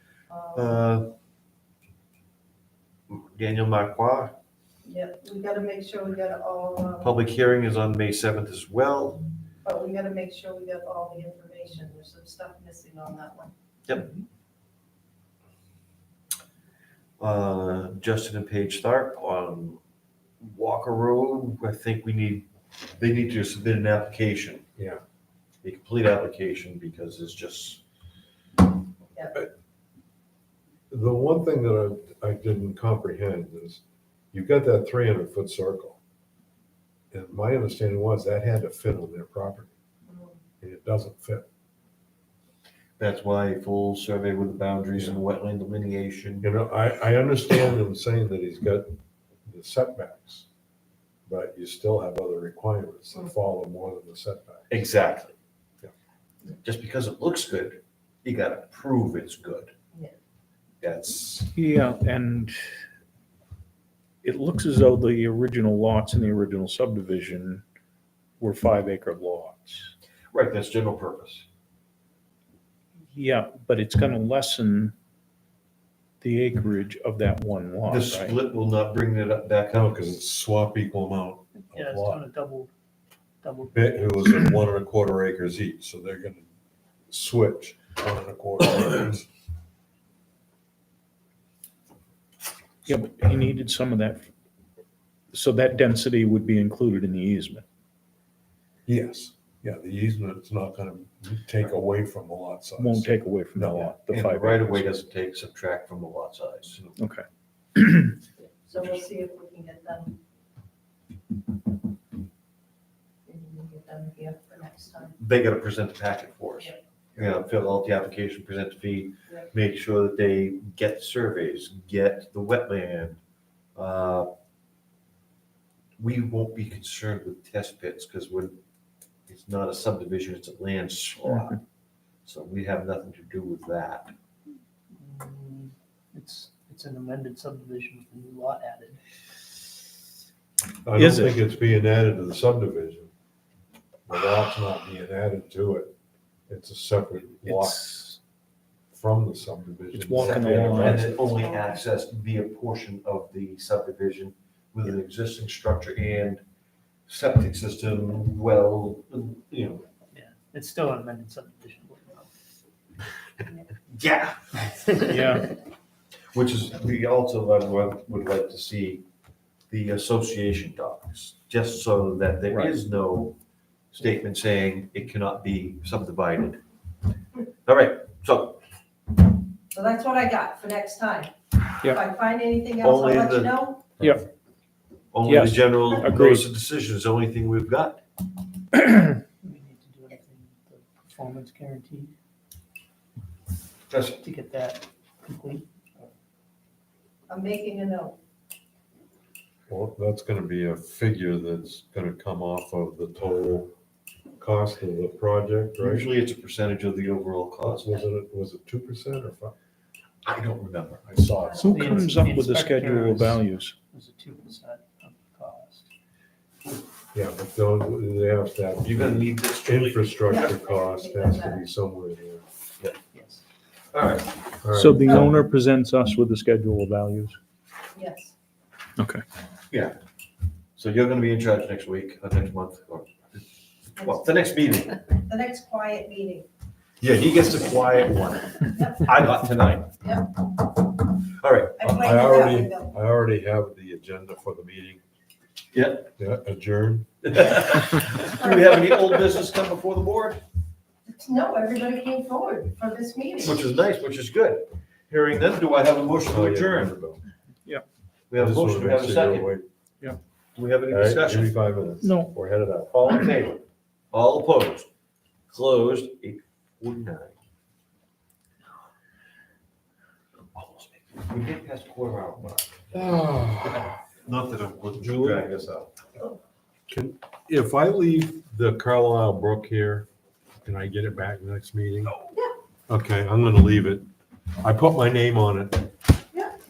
Um, Uh, Daniel Marquardt, Yep, we gotta make sure we got all, um, public hearing is on May seventh as well. but we gotta make sure we got all the information. There's some stuff missing on that one. Uh, Justin and Paige Tharp on Walker Road, I think we need, they need to submit an application. Yeah. A complete application because it's just, The one thing that I, I didn't comprehend is you've got that three hundred foot circle. And my understanding was that had to fit on their property and it doesn't fit. that's why a full survey with the boundaries and wetland delineation. You know, I, I understand him saying that he's got the setbacks, but you still have other requirements that follow more than the setback. Exactly. Yeah. Just because it looks good, you gotta prove it's good. Yeah. That's. Yeah, and it looks as though the original lots in the original subdivision were five acre lots. Right, that's general purpose. Yeah, but it's gonna lessen the acreage of that one lot, The right? split will not bring it up back No, up because it's swap equal amount Yeah, of it's lot. kind of double, double. It it was at one and a quarter acres each, so they're gonna switch one and a quarter acres. Yeah, but he needed some of that, so that density would be included in the easement. Yes, yeah, the easement's not gonna take away from the lot size. Won't take away from the No, lot, the and the five right of way acres. doesn't take subtract from the lot size. Okay, So we'll see if we can get them. Maybe we can get them here for next time. They gotta present the packet for us. Yeah. You know, fill out the application, present the fee, Yeah. make sure that they get surveys, get the wetland. Uh, We won't be concerned with test pits because we're, it's not a subdivision, it's a land slot. Mm-hmm. So we have nothing to do with that. Mm, It's, it's an amended subdivision with a new lot added. I don't Is it? think it's being added to the subdivision. The lot's not being added to it. It's a separate lot it's, from the subdivision. It's walking the line. And it only accessed via portion of the subdivision with an existing structure and septic system, well, you know. It's still an amended subdivision. Yeah. yeah, Which is, we also would like- would like to see the association docs, just so that there Right. is no statement saying it cannot be subdivided. All right, so So that's what I got for next time. If Yep. I find anything else, I'll Only let the- you know. only the Yes, general, agreed. notice of decision is the only thing we've got. Do we need to do anything with the performance guarantee That's- to get that complete? I'm making a note. Well, that's gonna be a figure that's gonna come off of the total cost of the project, right? Usually it's a percentage of the overall cost. Was it, was it two percent or five? I don't remember. I saw it. who The comes up with the inspector schedule of is- values? It was a two percent of the cost. Yeah, but don't, they have to have. You're gonna need this. Infrastructure cost has to be somewhere there. Yes. All right, All right. So the owner presents us with the schedule of values. Yes. Okay, so you're gonna be in charge next week, or next month, or, well, the next meeting. The next quiet meeting. Yeah, he gets the quiet one. Yep, I got tonight. Yeah. All right, I I played that already- one though. I already have the agenda for the meeting. yeah. Yeah, adjourn. Do we have any old business come before the board? No, everybody came forward for this Which meeting. is nice, which is good. Hearing none, do I have a motion to Oh, yeah, adjourn? Annabelle. We have a Just wanna motion, we have make a sure you're second. awake. Do we have any All right, give me discussion? five minutes. No. We're headed out. All in favor? All opposed? Closed, eight forty-nine. Almost made it. We did pass the quarter hour mark. Ah. Not that I'm looking to Julie? drag this out. Can, if I leave the Carlisle Brook here, can I get it back next meeting? Yeah. Okay, I'm gonna leave it. I put my name on it. Yeah.